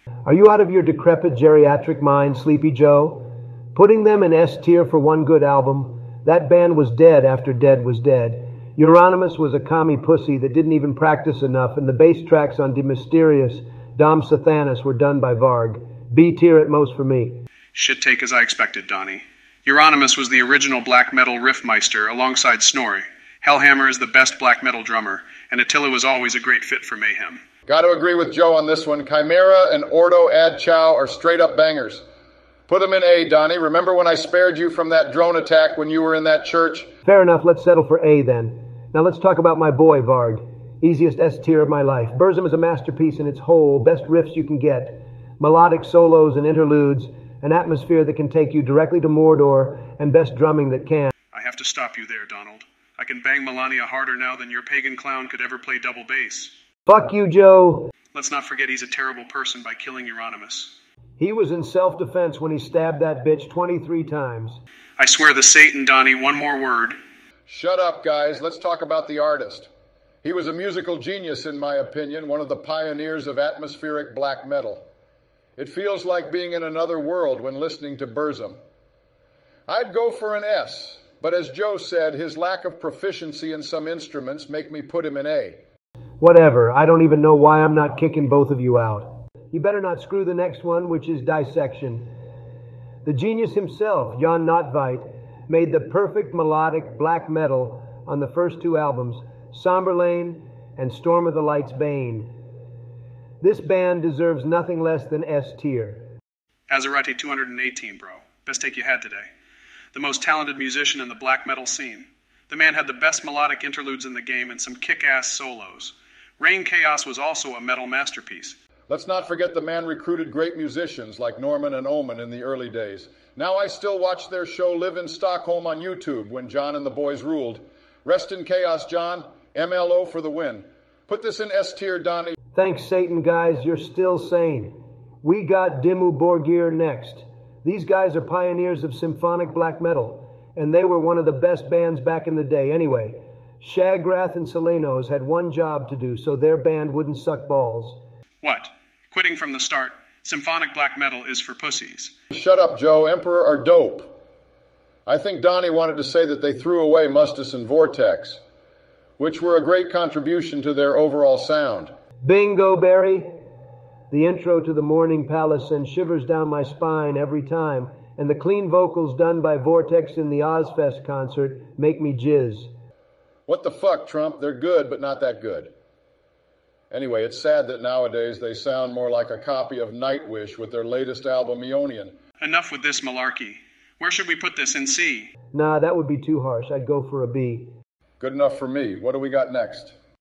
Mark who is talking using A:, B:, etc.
A: Are you out of your decrepit geriatric mind, Sleepy Joe? Putting them in S tier for one good album, that band was dead after Dead was dead. Euronymous was a commie pussy that didn't even practice enough, and the bass tracks on De Mysteriis, Dom Sathanas were done by Varg. B tier at most for me.
B: Shit take as I expected, Donnie. Euronymous was the original black metal riffmeister alongside Snorri. Hellhammer is the best black metal drummer, and Attila was always a great fit for Mayhem.
C: Got to agree with Joe on this one. Chimera and Ordo Ad Chao are straight up bangers. Put them in A, Donnie. Remember when I spared you from that drone attack when you were in that church?
A: Fair enough, let's settle for A then. Now let's talk about my boy, Varg. Easiest S tier of my life. Burzum is a masterpiece in its whole, best riffs you can get. Melodic solos and interludes, an atmosphere that can take you directly to Mordor, and best drumming that can.
B: I have to stop you there, Donald. I can bang Melania harder now than your pagan clown could ever play double bass.
A: Fuck you, Joe.
B: Let's not forget he's a terrible person by killing Euronymous.
A: He was in self defense when he stabbed that bitch 23 times.
B: I swear the Satan, Donnie, one more word.
C: Shut up, guys. Let's talk about the artist. He was a musical genius, in my opinion, one of the pioneers of atmospheric black metal. It feels like being in another world when listening to Burzum. I'd go for an S, but as Joe said, his lack of proficiency in some instruments make me put him in A.
A: Whatever, I don't even know why I'm not kicking both of you out. You better not screw the next one, which is dissection. The genius himself, Jon Nödtveidt, made the perfect melodic black metal on the first two albums, Somberlain and Storm of the Light's Bane. This band deserves nothing less than S tier.
B: Azerate 218, bro. Best take you had today. The most talented musician in the black metal scene. The man had the best melodic interludes in the game and some kick ass solos. Reinkaos was also a metal masterpiece.
C: Let's not forget the man recruited great musicians like Norman and Öhman in the early days. Now I still watch their show live in Stockholm on YouTube when Jon and the boys ruled. Rest in chaos, Jon. MLO for the win. Put this in S tier, Donnie.
A: Thanks, Satan, guys. You're still sane. We got Dimmu Borgir next. These guys are pioneers of symphonic black metal, and they were one of the best bands back in the day anyway. Shagrath and Silenoz had one job to do so their band wouldn't suck balls.
B: What? Quitting from the start. Symphonic black metal is for pussies.
C: Shut up, Joe. Emperor are dope. I think Donnie wanted to say that they threw away Mustis and Vortex, which were a great contribution to their overall sound.
A: Bingo, Barry. The intro to the Mourning Palace sends shivers down my spine every time, and the clean vocals done by Vortex in the Ozzfest concert make me jizz.
C: What the fuck, Trump? They're good, but not that good. Anyway, it's sad that nowadays they sound more like a copy of Nightwish with their latest album, Eonian.
B: Enough with this malarkey. Where should we put this in C?
A: Nah, that would be too harsh. I'd go for a B.
C: Good enough for me. What do we got next?